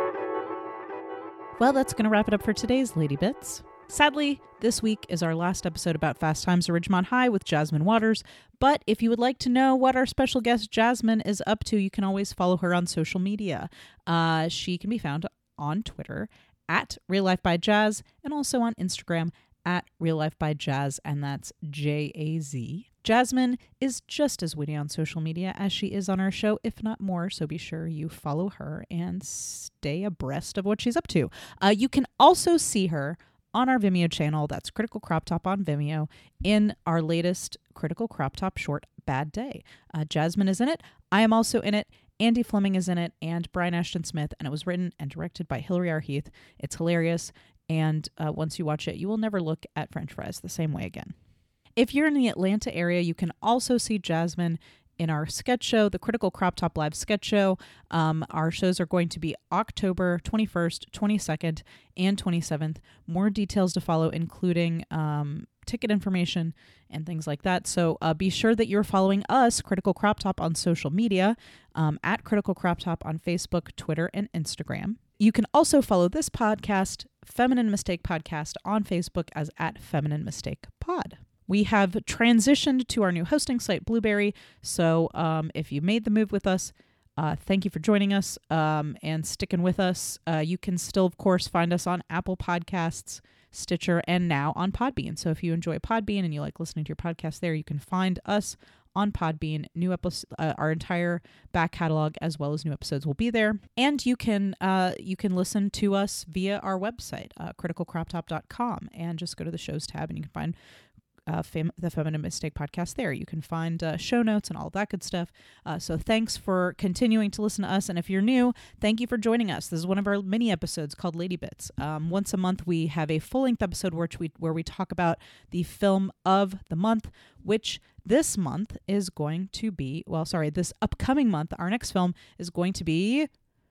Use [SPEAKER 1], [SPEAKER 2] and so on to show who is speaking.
[SPEAKER 1] Well, that's going to wrap it up for today's Lady Bits. Sadly, this week is our last episode about Fast Times at Ridgemont High with Jasmine Waters. But if you would like to know what our special guest Jasmine is up to, you can always follow her on social media. Uh, she can be found on Twitter at Real Life by Jazz and also on Instagram at Real Life by Jazz, and that's J A Z. Jasmine is just as witty on social media as she is on our show, if not more, so be sure you follow her and stay abreast of what she's up to. Uh, you can also see her on our Vimeo channel, that's Critical Crop Top on Vimeo, in our latest Critical Crop Top short, Bad Day. Uh, Jasmine is in it. I am also in it. Andy Fleming is in it, and Brian Ashton Smith, and it was written and directed by Hilary R. Heath. It's hilarious, and uh, once you watch it, you will never look at French fries the same way again. If you're in the Atlanta area, you can also see Jasmine in our sketch show, the Critical Crop Top Live sketch show. Um, our shows are going to be October 21st, 22nd, and 27th. More details to follow, including um, ticket information and things like that. So uh, be sure that you're following us, Critical Crop Top, on social media um, at Critical Crop Top on Facebook, Twitter, and Instagram. You can also follow this podcast, Feminine Mistake Podcast, on Facebook as at Feminine Mistake Pod. We have transitioned to our new hosting site, Blueberry. So um, if you made the move with us, uh, thank you for joining us um, and sticking with us. Uh, you can still, of course, find us on Apple Podcasts, Stitcher, and now on Podbean. So if you enjoy Podbean and you like listening to your podcast there, you can find us on Podbean. New episodes, uh, our entire back catalog as well as new episodes will be there, and you can uh, you can listen to us via our website, uh, criticalcroptop.com, and just go to the shows tab and you can find uh, fam- the Feminine Mistake podcast there. You can find uh, show notes and all that good stuff. Uh, so thanks for continuing to listen to us. And if you're new, thank you for joining us. This is one of our mini episodes called Lady Bits. Um, once a month, we have a full length episode where we, where we talk about the film of the month, which this month is going to be, well, sorry, this upcoming month, our next film is going to be